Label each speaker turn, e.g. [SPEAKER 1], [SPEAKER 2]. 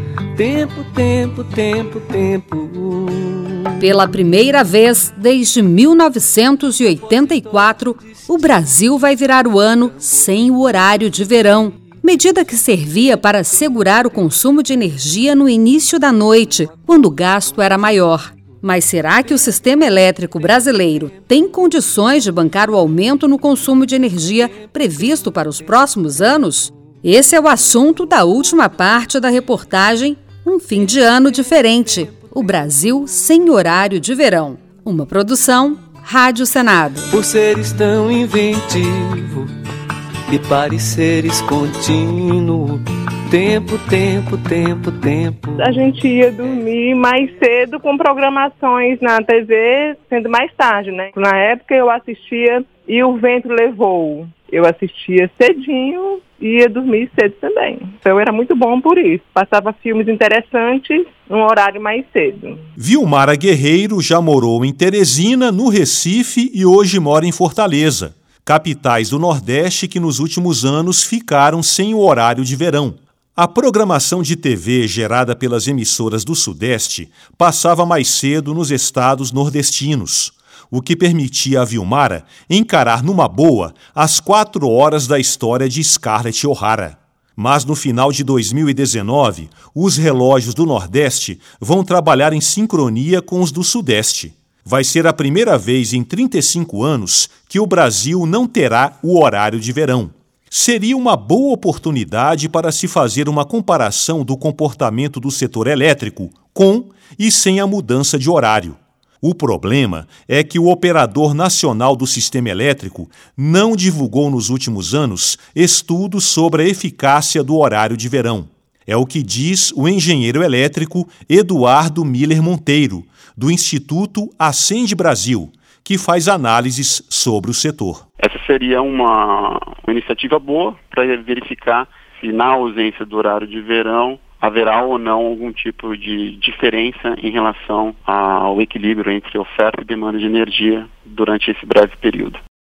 [SPEAKER 1] Tempo, tempo, tempo, tempo.
[SPEAKER 2] Pela primeira vez desde 1984, o Brasil vai virar o ano sem o horário de verão medida que servia para segurar o consumo de energia no início da noite, quando o gasto era maior. Mas será que o sistema elétrico brasileiro tem condições de bancar o aumento no consumo de energia previsto para os próximos anos? Esse é o assunto da última parte da reportagem Um Fim de Ano Diferente o Brasil sem horário de verão. Uma produção Rádio Senado.
[SPEAKER 1] Por seres tão inventivo e pareceres contínuo. Tempo, tempo, tempo, tempo.
[SPEAKER 3] A gente ia dormir mais cedo com programações na TV, sendo mais tarde, né? Na época eu assistia E o Vento Levou. Eu assistia cedinho e ia dormir cedo também. Então era muito bom por isso. Passava filmes interessantes num horário mais cedo.
[SPEAKER 4] Vilmara Guerreiro já morou em Teresina, no Recife e hoje mora em Fortaleza capitais do Nordeste que nos últimos anos ficaram sem o horário de verão. A programação de TV gerada pelas emissoras do Sudeste passava mais cedo nos estados nordestinos, o que permitia a Vilmara encarar numa boa as quatro horas da história de Scarlett O'Hara. Mas no final de 2019, os relógios do Nordeste vão trabalhar em sincronia com os do Sudeste vai ser a primeira vez em 35 anos que o Brasil não terá o horário de verão. Seria uma boa oportunidade para se fazer uma comparação do comportamento do setor elétrico com e sem a mudança de horário. O problema é que o operador nacional do sistema elétrico não divulgou nos últimos anos estudos sobre a eficácia do horário de verão. É o que diz o engenheiro elétrico Eduardo Miller Monteiro, do Instituto Acende Brasil, que faz análises sobre o setor.
[SPEAKER 5] Essa seria uma, uma iniciativa boa para verificar se na ausência do horário de verão haverá ou não algum tipo de diferença em relação ao equilíbrio entre oferta e demanda de energia durante esse breve período.